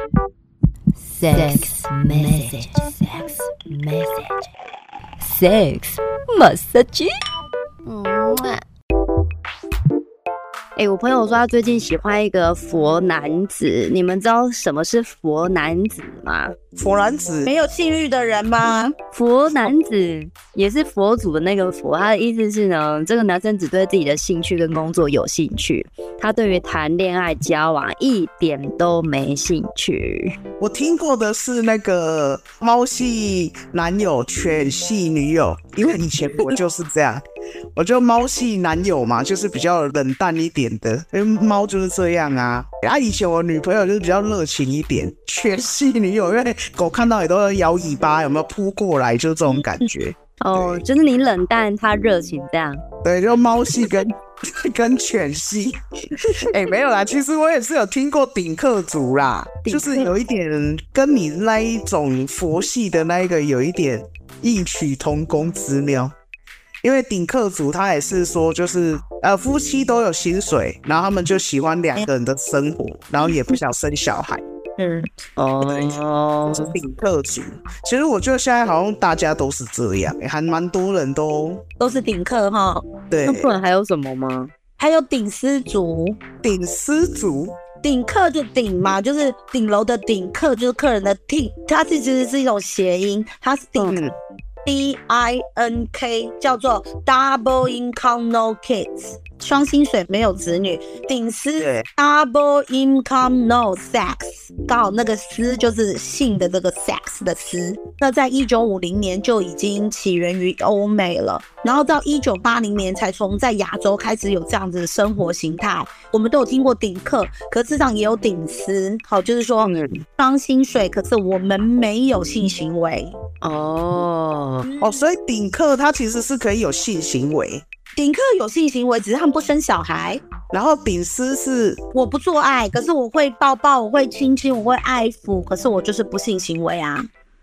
Sex, message, sex, message. Sex, massage. 哎、我朋友说他最近喜欢一个佛男子，你们知道什么是佛男子吗？佛男子没有性欲的人吗？佛男子也是佛祖的那个佛，他的意思是呢，这个男生只对自己的兴趣跟工作有兴趣，他对于谈恋爱、交往一点都没兴趣。我听过的是那个猫系男友、犬系女友，因为以前我就是这样，我就猫系男友嘛，就是比较冷淡一点的，因为猫就是这样啊。啊，以前我女朋友就是比较热情一点，犬系女友，因为狗看到也都会摇尾巴，有没有扑过来，就是这种感觉。哦，就是你冷淡，他热情这样。对，就猫系跟 跟 犬系。哎、没有啦，其实我也是有听过顶客族啦，顶就是有一点跟你那一种佛系的那一个有一点异曲同工之妙。因为顶客族他也是说，就是呃夫妻都有薪水，然后他们就喜欢两个人的生活，然后也不想生小孩，嗯，哦是顶客族。其实我觉得现在好像大家都是这样，还蛮多人都都是顶客哈，对那不然还有什么吗？还有顶丝族，顶丝族。顶客就顶嘛，就是顶楼的顶客，就是客人的顶，它这其实是一种谐音，它是顶、嗯 D I N K，叫做 Double Income No Kids，双薪水没有子女，顶丝对 Double Income No Sex，刚好那个丝就是性的这个 sex 的丝，那在一九五零年就已经起源于欧美了，然后到一九八零年才从在亚洲开始有这样子的生活形态。我们都有听过顶客，可是上也有顶丝，好，就是说双薪水，可是我们没有性行为。哦，哦，所以顶客他其实是可以有性行为，顶客有性行为，只是他们不生小孩。然后顶丝是我不做爱，可是我会抱抱，我会亲亲，我会爱抚，可是我就是不性行为啊。